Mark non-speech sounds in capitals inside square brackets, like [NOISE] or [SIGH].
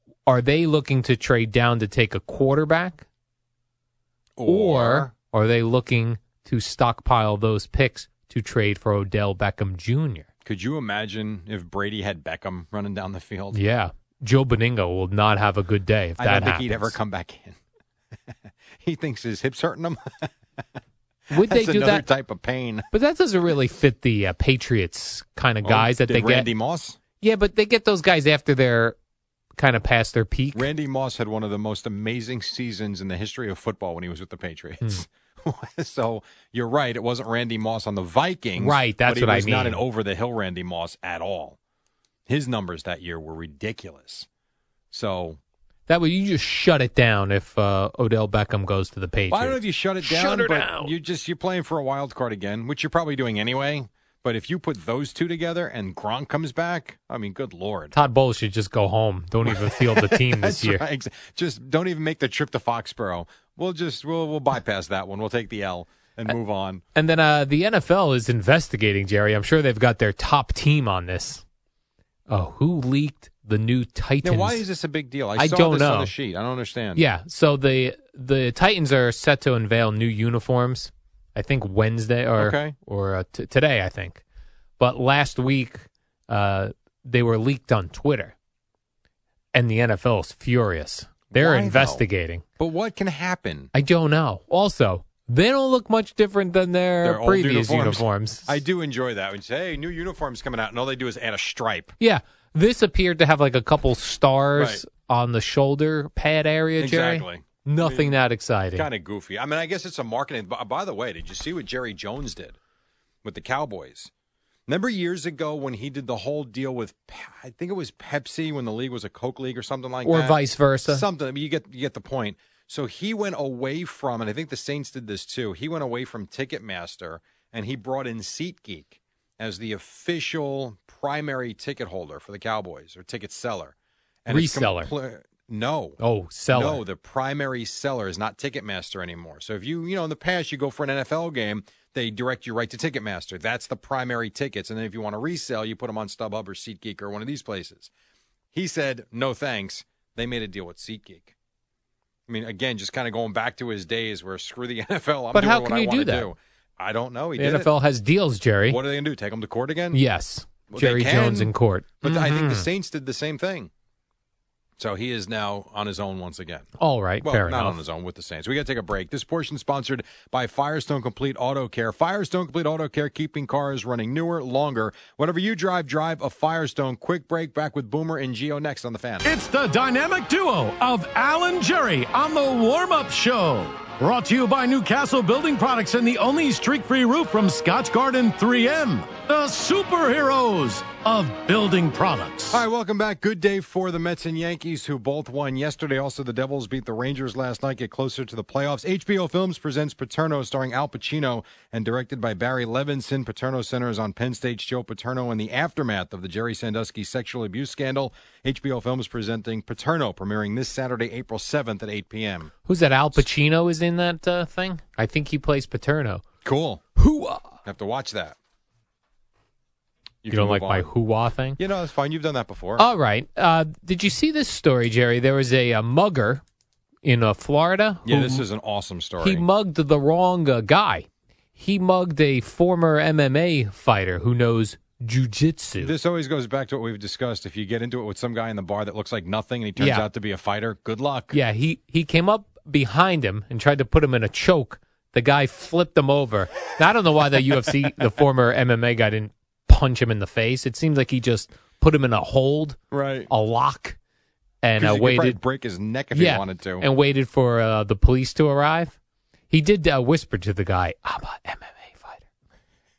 Are they looking to trade down to take a quarterback or are they looking to stockpile those picks to trade for Odell Beckham Jr.? could you imagine if Brady had Beckham running down the field? Yeah. Joe Beningo will not have a good day if I that don't think happens. he'd ever come back in. [LAUGHS] he thinks his hips hurting him. Would they That's do another that? type of pain. But that doesn't really fit the uh, Patriots kind of Oh, guys that did they get. Randy Moss. Yeah, but they get those guys after they're kind of past their peak. Randy Moss had one of the most amazing seasons in the history of football when he was with the Patriots. Hmm. [LAUGHS] so you're right. It wasn't Randy Moss on the Vikings. Right, that's but he what I was Not mean. an over the hill Randy Moss at all. His numbers that year were ridiculous. So That way, you just shut it down if uh, Odell Beckham goes to the Patriots. Well, I don't know if you shut it down, Shut her but down. you just you're playing for a wild card again, which you're probably doing anyway. But if you put those two together and Gronk comes back, I mean, good lord. Todd Bowles should just go home. Don't even field [LAUGHS] the team this That's year. right. Exa- Just don't even make the trip to Foxborough. We'll just we'll we'll bypass that one. We'll take the L and move on. And then uh, the NFL is investigating, Jerry. I'm sure they've got their top team on this. Oh, who leaked the new Titans? Now, why is this a big deal? I, I saw don't this on know. the sheet. I don't understand. Yeah, so the the Titans are set to unveil new uniforms. I think Wednesday or Okay. or uh, t- today, I think. But last week, uh, they were leaked on Twitter, and the NFL is furious. They're Why, though? investigating. But what can happen? I don't know. Also, they don't look much different than their, Their old previous uniforms. uniforms. [LAUGHS] I do enjoy that. When you say, hey, new uniform's coming out, and all they do is add a stripe. Yeah, this appeared to have like a couple stars Right. on the shoulder pad area, Jerry. Exactly. Nothing that exciting. Kind of goofy. I mean, I guess it's a marketing. b- By the way, did you see what Jerry Jones did with the Cowboys? Remember years ago when he did the whole deal with, Pe- I think it was Pepsi when the league was a Coke league or something like or that, vice versa. Something. I mean, you get you get the point. So he went away from, and I think the Saints did this too. He went away from Ticketmaster and he brought in SeatGeek as the official primary ticket holder for the Cowboys or ticket seller. it's Reseller. compl- no. oh, seller. No, the primary seller is not Ticketmaster anymore. So if you, you know, in the past you go for an NFL game, they direct you right to Ticketmaster. That's the primary tickets. And then if you want to resell, you put them on StubHub or SeatGeek or one of these places. He said, no thanks. They made a deal with SeatGeek. I mean, again, just kind of going back to his days where screw the [LAUGHS] NFL. I'm But doing how what can I you want do to that? do. I don't know. He the did it. NFL has deals, Jerry. What are they going to do? Take him to court again? Yes, Well, they Jerry Jones can, in court. But I think the Mhm. Saints did the same thing. So he is now on his own once again. All right, Well, fair not enough. on his own with the Saints. We got to take a break. This portion sponsored by Firestone Complete Auto Care. Firestone Complete Auto Care, keeping cars running newer, longer. Whatever you drive, drive a Firestone. Quick break. Back with Boomer and Geo next on the fan. It's the dynamic duo of Alan Jerry on the warm up show. Brought to you by Newcastle Building Products and the only streak free roof from Scotch Garden 3M. The superheroes of building products. All right, welcome back. Good day for the Mets and Yankees, who both won yesterday. Also, the Devils beat the Rangers last night, get closer to the playoffs. HBO Films presents Paterno, starring Al Pacino and directed by Barry Levinson. Paterno centers on Penn State's Joe Paterno and the aftermath of the Jerry Sandusky sexual abuse scandal. HBO Films presenting Paterno, premiering this Saturday, April 7th at 8 p.m. Who's that? Al Pacino is in that uh, thing. I think he plays Paterno. Cool. Hooah! Have to watch that. You, can don't like move my on. hooah thing? You know, that's fine. You've done that before. All right. Uh, did you see this story, Jerry? There was a, uh mugger in uh, Florida. yeah, who this is an awesome story. He mugged the wrong uh, guy. He mugged a former MMA fighter who knows jujitsu. This always goes back to what we've discussed. If you get into it with some guy in the bar that looks like nothing and he turns Yeah. out to be a fighter, good luck. Yeah, he he came up behind him and tried to put him in a choke. The guy flipped him over. Now, I don't know why the UFC, [LAUGHS] the former MMA guy, didn't punch him in the face. It seems like he just put him in a hold, Right. a lock, and And I uh, waited. waited. Break his neck if yeah, he wanted to. and waited for uh, the police to arrive. He did uh, whisper to the guy, "I'm a MMA [LAUGHS] fighter."